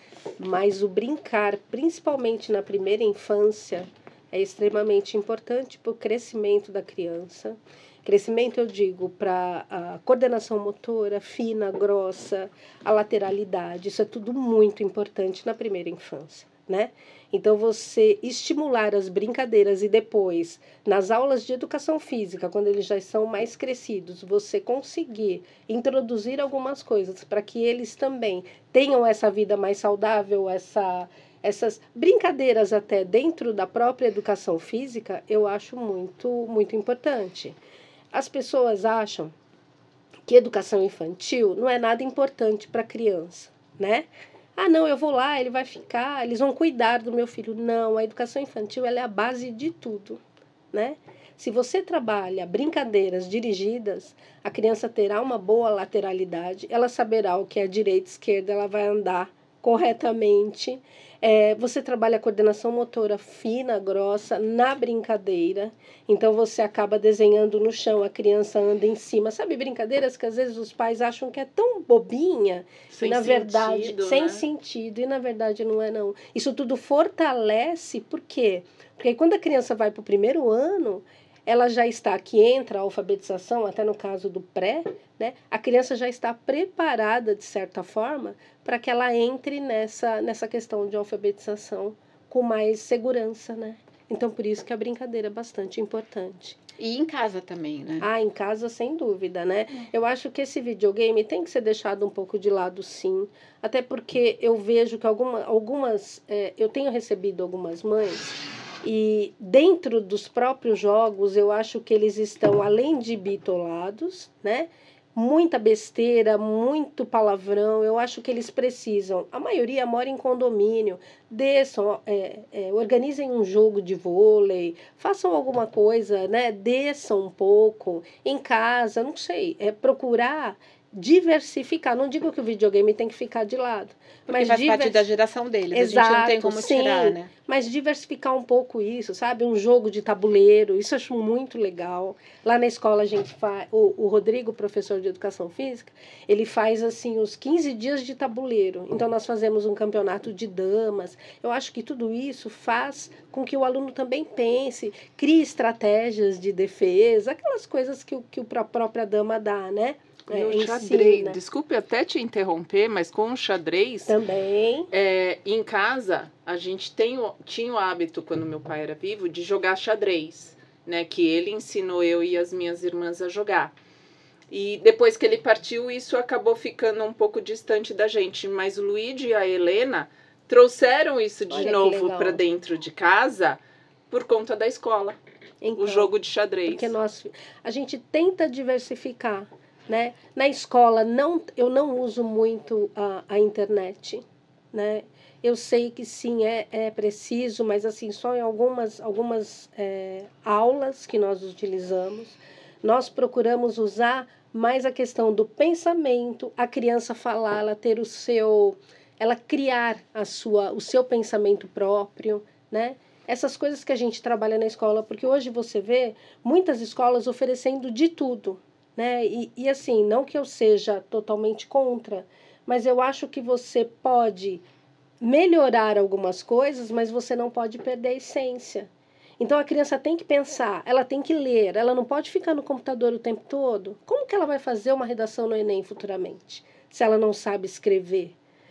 mas o brincar, principalmente na primeira infância, é extremamente importante para o crescimento da criança. Crescimento, eu digo, para a coordenação motora fina, grossa, a lateralidade, isso é tudo muito importante na primeira infância, né? Então, você estimular as brincadeiras e depois nas aulas de educação física, quando eles já são mais crescidos, você conseguir introduzir algumas coisas para que eles também tenham essa vida mais saudável, essa, essas brincadeiras até dentro da própria educação física, eu acho muito, muito importante. As pessoas acham que educação infantil não é nada importante para a criança, né? Ah, não, eu vou lá, ele vai ficar, eles vão cuidar do meu filho. Não, a educação infantil é a base de tudo, né? Se você trabalha brincadeiras dirigidas, a criança terá uma boa lateralidade, ela saberá o que é direita e esquerda, ela vai andar corretamente. É, você trabalha a coordenação motora fina, grossa, na brincadeira. Então você acaba desenhando no chão, a criança anda em cima. Sabe brincadeiras que às vezes os pais acham que é tão bobinha Sem e na verdade, sentido, sem né? sentido, e na verdade não é não. Isso tudo fortalece, por quê? Porque quando a criança vai para o primeiro ano, ela já está, que entra a alfabetização, até no caso do pré, né? A criança já está preparada, de certa forma, para que ela entre nessa, nessa questão de alfabetização com mais segurança, né? Então, por isso que a brincadeira é bastante importante. E em casa também, né? Ah, em casa, sem dúvida, né? Eu acho que esse videogame tem que ser deixado um pouco de lado, sim. Até porque eu vejo que alguma, algumas. eh, eu tenho recebido algumas mães, e dentro dos próprios jogos, eu acho que eles estão, além de bitolados, né? Muita besteira, muito palavrão. Eu acho que eles precisam. A maioria mora em condomínio. Desçam, é, é, organizem um jogo de vôlei, façam alguma coisa, né? Desçam um pouco em casa, não sei. É procurar diversificar. Não digo que o videogame tem que ficar de lado, Porque mas faz parte divers- da geração deles. a gente não tem Exato, como sim. tirar, né? mas diversificar um pouco isso, sabe? Um jogo de tabuleiro, isso eu acho muito legal. Lá na escola a gente faz, o, o Rodrigo, professor de educação física, ele faz assim os 15 dias de tabuleiro. Então nós fazemos um campeonato de damas. Eu acho que tudo isso faz com que o aluno também pense, crie estratégias de defesa, aquelas coisas que, o- que a própria dama dá, né? E o ensina. xadrez, desculpe até te interromper, mas com o xadrez, Também. é, em casa, a gente tem, o- tinha o hábito, quando meu pai era vivo, de jogar xadrez, né? Que ele ensinou eu e as minhas irmãs a jogar. E depois que ele partiu, isso acabou ficando um pouco distante da gente. Mas o Luigi e a Helena trouxeram isso de Olha novo para dentro de casa por conta da escola. Então, o jogo de xadrez. Porque nós, a gente tenta diversificar, né? Na escola não, eu não uso muito a, a internet, né? Eu sei que sim é, é preciso, mas assim só em algumas algumas é, aulas que nós utilizamos, nós procuramos usar mais a questão do pensamento, a criança falar, ela ter o seu, ela criar a sua, o seu pensamento próprio, né? essas coisas que a gente trabalha na escola, porque hoje você vê muitas escolas oferecendo de tudo, né? E, e assim, não que eu seja totalmente contra, mas eu acho que você pode melhorar algumas coisas, mas você não pode perder a essência. Então a criança tem que pensar, ela tem que ler, ela não pode ficar no computador o tempo todo. Como que ela vai fazer uma redação no Enem futuramente, se ela não sabe escrever?